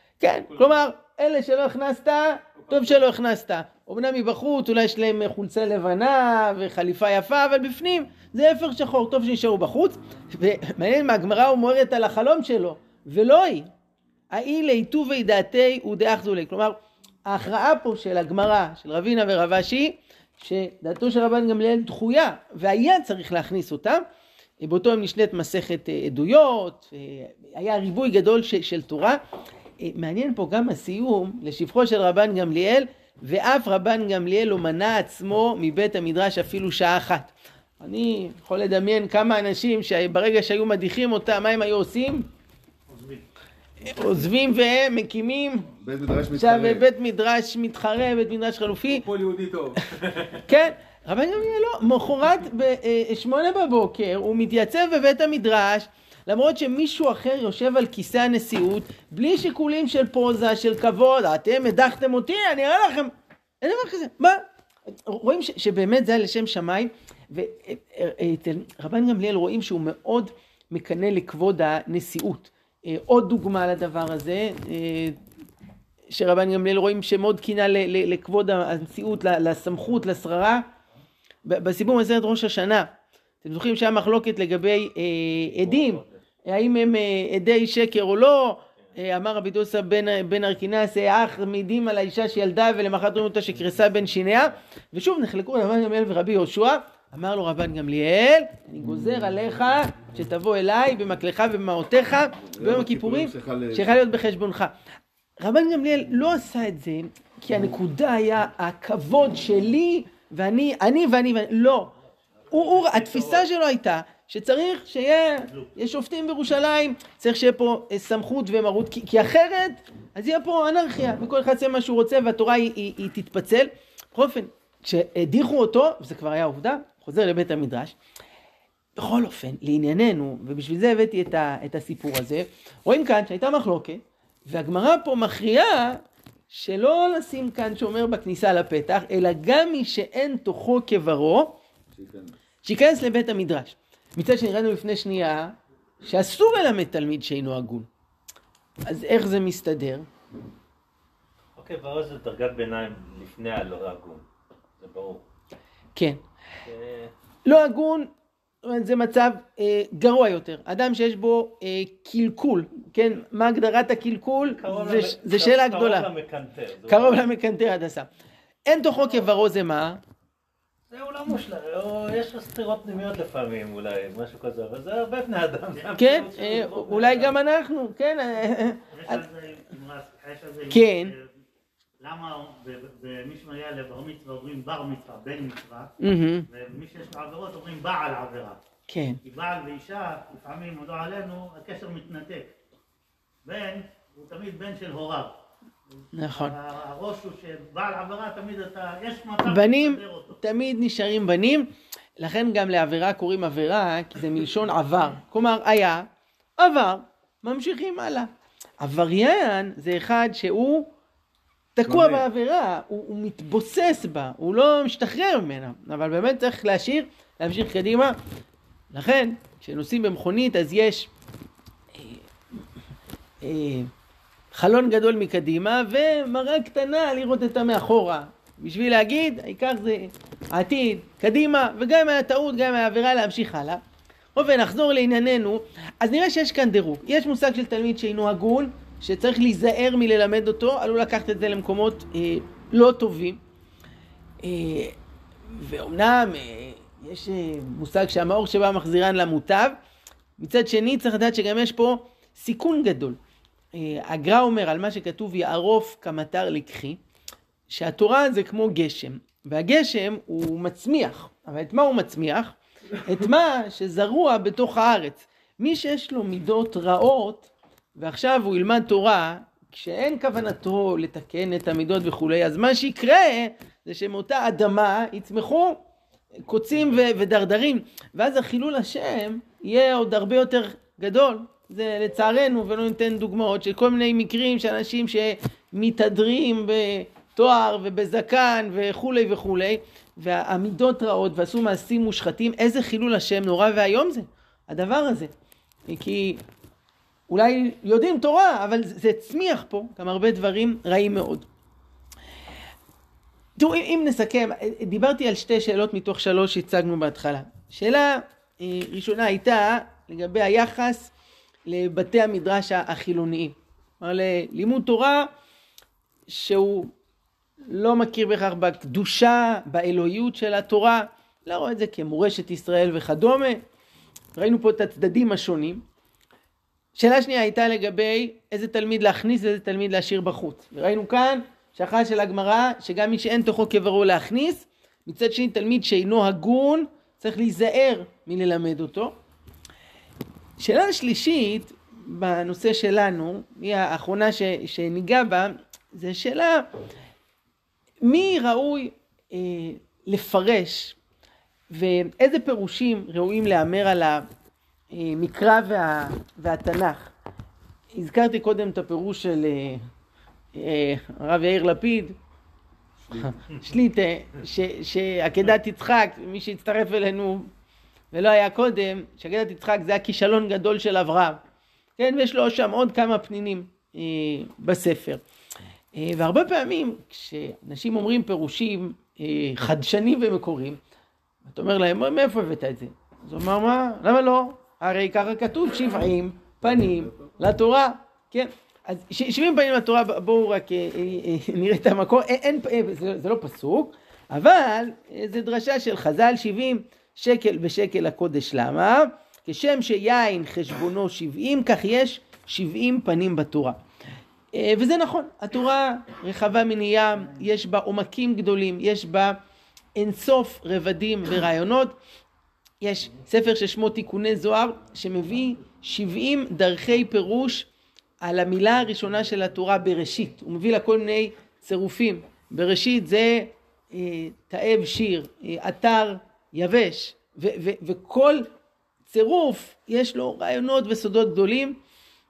כן, כלומר, אלה שלא הכנסת, טוב שלא הכנסת. אמנם מבחוץ אולי יש להם חולצה לבנה וחליפה יפה, אבל בפנים זה אפר שחור, טוב שנשארו בחוץ. ומעניין מה הגמרא אומרת על החלום שלו. ולא היא. האי ליטובי דעתי ודאחזו לי. כלומר, ההכרעה פה של הגמרא, של רבינה ורב אשי, שדעתו של רבן גמליאל דחויה, והיה צריך להכניס אותה. באותו יום נשנית מסכת אה, עדויות, היה ריבוי גדול של, של תורה. אה, מעניין פה גם הסיום לשבחו של רבן גמליאל, ואף רבן גמליאל לא מנע עצמו מבית המדרש אפילו שעה אחת. אני יכול לדמיין כמה אנשים שברגע שהיו מדיחים אותם, מה הם היו עושים? עוזבים והם מקימים בית מדרש עכשיו מתחרה. בית מדרש מתחרה, בית מדרש חלופי. פועל יהודי טוב. כן, רבן גמליאל לא, מחרת בשמונה בבוקר הוא מתייצב בבית המדרש למרות שמישהו אחר יושב על כיסא הנשיאות בלי שיקולים של פוזה, של כבוד, אתם הדחתם אותי, אני אראה לכם, אין דבר כזה, מה? רואים ש, שבאמת זה היה לשם שמיים ואצל רבן גמליאל רואים שהוא מאוד מקנא לכבוד הנשיאות. אה, עוד דוגמה לדבר הזה, אה, שרבן גמליאל רואים שמאוד קינה לכבוד הנשיאות, לסמכות, לשררה. בסיפור מסרט ראש השנה, אתם זוכרים שהיה מחלוקת לגבי אה, עדים, האם הם אה, עדי שקר או לא, אה, אמר רבי דוסה בן, בן ארקינס, אך מעידים על האישה שילדה ולמחרת רואים אותה שקרסה בין שיניה, ושוב נחלקו רבן גמליאל ורבי יהושע, אמר לו רבן גמליאל, אני גוזר עליך שתבוא אליי במקלך ובמעותיך ביום הכיפורים, שיכול להיות בחשבונך. רבן גמליאל לא עשה את זה כי הנקודה היה הכבוד שלי ואני, אני ואני ואני, לא. הוא, הוא, התפיסה שלו הייתה שצריך שיהיה, יש שופטים בירושלים, צריך שיהיה פה אה, סמכות ומרות, כי, כי אחרת אז יהיה פה אנרכיה, וכל אחד יעשה מה שהוא רוצה והתורה היא, היא, היא תתפצל. בכל אופן, כשהדיחו אותו, וזה כבר היה עובדה, חוזר לבית המדרש, בכל אופן, לענייננו, ובשביל זה הבאתי את, ה, את הסיפור הזה, רואים כאן שהייתה מחלוקת, והגמרא פה מכריעה שלא לשים כאן שומר בכניסה לפתח, אלא גם מי שאין תוכו כברו, שייכנס לבית המדרש. מצד שני, ראינו לפני שנייה שאסור ללמד תלמיד שאינו הגון. אז איך זה מסתדר? אוקיי, ועוז זה דרגת ביניים לפני הלא הגון, זה ברור. כן. לא הגון, זה מצב אה, גרוע יותר. אדם שיש בו אה, קלקול, כן? מה הגדרת הקלקול? זה, למ- זה שאלה קרוב גדולה. למקנטר. קרוב למקנטר הדסה. אין תוכו כברו זה מה? זה אולי מושלם, או יש לו סתירות פנימיות לפעמים אולי, משהו כזה, אבל זה הרבה בני אדם. כן, אה, אולי. גם אנחנו, כן. כן. למה במי שמגיע לבר מצווה אומרים בר מצווה, בן מצווה, ומי שיש לו עבירות אומרים בעל עבירה. כן, כי בעל ואישה, לפעמים, לא עלינו, הקשר מתנתק. בן הוא תמיד בן של הוריו. נכון. הראש הוא שבעל עבירה תמיד אתה, יש מצב בנים. תמיד נשארים בנים, לכן גם לעבירה קוראים עבירה, כי זה מלשון עבר. כלומר, היה, עבר, ממשיכים הלאה. עבריין זה אחד שהוא תקוע. בעבירה, הוא, הוא מתבוסס בה, הוא לא משתחרר ממנה, אבל באמת צריך להשאיר, להמשיך קדימה. לכן, כשנוסעים במכונית אז יש אה, אה, חלון גדול מקדימה ומראה קטנה לראות אותה מאחורה. בשביל להגיד, העיקר זה העתיד, קדימה, וגם אם היה טעות, גם אם היה עבירה, להמשיך הלאה. ונחזור לענייננו, אז נראה שיש כאן דירוג. יש מושג של תלמיד שאינו הגון, שצריך להיזהר מללמד אותו, עלול לקחת את זה למקומות אה, לא טובים. אה, ואומנם אה, יש אה, מושג שהמאור שבא מחזירן למוטב, מצד שני צריך לדעת שגם יש פה סיכון גדול. אה, הגר"א אומר על מה שכתוב יערוף כמטר לקחי, שהתורה זה כמו גשם, והגשם הוא מצמיח, אבל את מה הוא מצמיח? את מה שזרוע בתוך הארץ. מי שיש לו מידות רעות, ועכשיו הוא ילמד תורה, כשאין כוונתו לתקן את המידות וכולי, אז מה שיקרה זה שמאותה אדמה יצמחו קוצים ו- ודרדרים, ואז החילול השם יהיה עוד הרבה יותר גדול. זה לצערנו, ולא ניתן דוגמאות של כל מיני מקרים של אנשים שמתהדרים בתואר ובזקן וכולי וכולי, והמידות רעות ועשו מעשים מושחתים, איזה חילול השם נורא ואיום זה, הדבר הזה. כי אולי יודעים תורה, אבל זה הצמיח פה גם הרבה דברים רעים מאוד. תראו, אם, אם נסכם, דיברתי על שתי שאלות מתוך שלוש שהצגנו בהתחלה. שאלה אה, ראשונה הייתה לגבי היחס לבתי המדרש החילוניים. כלומר, ללימוד תורה שהוא לא מכיר בהכרח בקדושה, באלוהיות של התורה, לא רואה את זה כמורשת ישראל וכדומה. ראינו פה את הצדדים השונים. שאלה שנייה הייתה לגבי איזה תלמיד להכניס ואיזה תלמיד להשאיר בחוץ. וראינו כאן שהכרעה של הגמרא שגם מי שאין תוכו כברו להכניס, מצד שני תלמיד שאינו הגון צריך להיזהר מללמד אותו. שאלה שלישית בנושא שלנו, היא האחרונה ש, שניגע בה, זה שאלה מי ראוי אה, לפרש ואיזה פירושים ראויים להמר על המקרא וה, והתנ"ך. הזכרתי קודם את הפירוש של אה, אה, הרב יאיר לפיד, שליטה, שעקדת יצחק, מי שהצטרף אלינו ולא היה קודם, שעקדת יצחק זה הכישלון גדול של אברהם. כן, ויש לו שם עוד כמה פנינים אה, בספר. אה, והרבה פעמים כשאנשים אומרים פירושים אה, חדשנים ומקוריים, אתה אומר להם, מאיפה הבאת את זה? אז הוא אמר, מה? למה לא? הרי ככה כתוב שבעים פנים לתורה, כן? אז שבעים פנים לתורה, בואו רק אה, אה, אה, נראה את המקור, אין, זה, לא פסוק, אבל זה דרשה של חז"ל שבעים שקל ושקל לקודש למה? כשם שיין חשבונו שבעים, כך יש שבעים פנים בתורה. וזה נכון, התורה רחבה מני ים, יש בה עומקים גדולים, יש בה אינסוף רבדים ורעיונות. יש ספר ששמו תיקוני זוהר, שמביא שבעים דרכי פירוש על המילה הראשונה של התורה בראשית. הוא מביא לה כל מיני צירופים. בראשית זה אה, תאב שיר, אה, אתר יבש, ו- ו- וכל צירוף יש לו רעיונות וסודות גדולים.